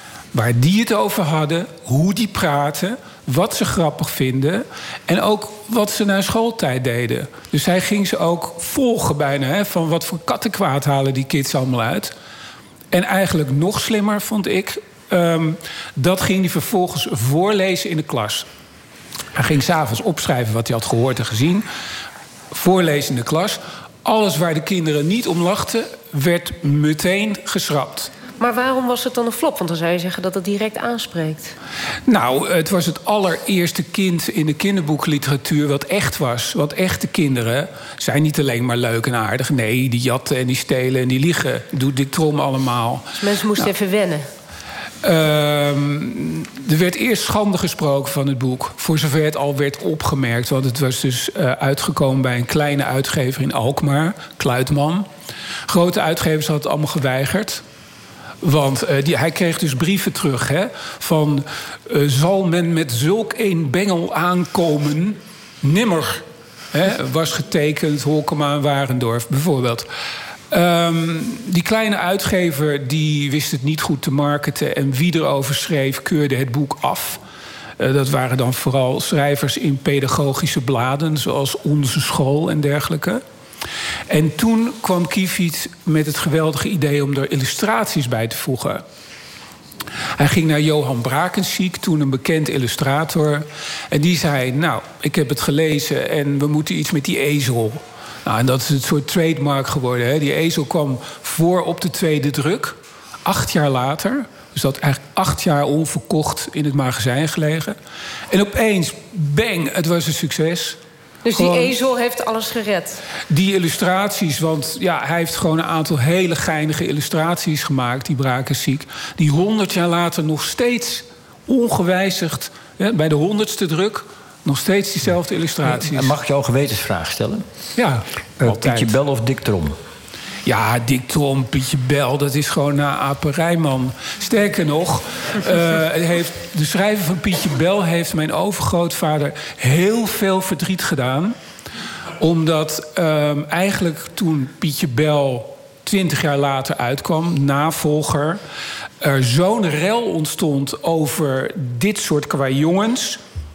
Waar die het over hadden, hoe die praten, wat ze grappig vinden... en ook wat ze na schooltijd deden. Dus hij ging ze ook volgen bijna, hè, van wat voor kattenkwaad halen die kids allemaal uit... En eigenlijk nog slimmer vond ik. Um, dat ging hij vervolgens voorlezen in de klas. Hij ging s'avonds opschrijven wat hij had gehoord en gezien. Voorlezen in de klas. Alles waar de kinderen niet om lachten, werd meteen geschrapt. Maar waarom was het dan een flop? Want dan zou je zeggen dat het direct aanspreekt. Nou, het was het allereerste kind in de kinderboekliteratuur wat echt was. Want echte kinderen zijn niet alleen maar leuk en aardig. Nee, die jatten en die stelen en die liegen. Doet Dick Trom allemaal. Dus mensen moesten nou, even wennen. Uh, er werd eerst schande gesproken van het boek. Voor zover het al werd opgemerkt. Want het was dus uh, uitgekomen bij een kleine uitgever in Alkmaar, Kluitman. Grote uitgevers hadden het allemaal geweigerd. Want uh, die, hij kreeg dus brieven terug hè, van... Uh, zal men met zulk een bengel aankomen? Nimmer. Hè, was getekend Holkema en Warendorf bijvoorbeeld. Um, die kleine uitgever die wist het niet goed te marketen... en wie erover schreef keurde het boek af... Uh, dat waren dan vooral schrijvers in pedagogische bladen... zoals Onze School en dergelijke. En toen kwam Kiefiet met het geweldige idee om er illustraties bij te voegen. Hij ging naar Johan Brakensiek, toen een bekend illustrator. En die zei, nou, ik heb het gelezen en we moeten iets met die ezel. Nou, en dat is het soort trademark geworden. Hè. Die ezel kwam voor op de tweede druk, acht jaar later. Dus dat eigenlijk acht jaar onverkocht in het magazijn gelegen. En opeens, bang, het was een succes. Dus die ezel heeft alles gered? Die illustraties, want ja, hij heeft gewoon een aantal hele geinige illustraties gemaakt, die Brakensiek. Die honderd jaar later nog steeds ongewijzigd, ja, bij de honderdste druk, nog steeds diezelfde illustraties. En mag ik jou een gewetensvraag stellen? Ja, uh, Pietje Bel of Dick Trom? Ja, Dick Trom, Pietje Bel, dat is gewoon na Aperij, man. Sterker nog, uh, heeft, de schrijver van Pietje Bel heeft mijn overgrootvader heel veel verdriet gedaan. Omdat uh, eigenlijk toen Pietje Bel twintig jaar later uitkwam, navolger, er zo'n rel ontstond over dit soort qua jongens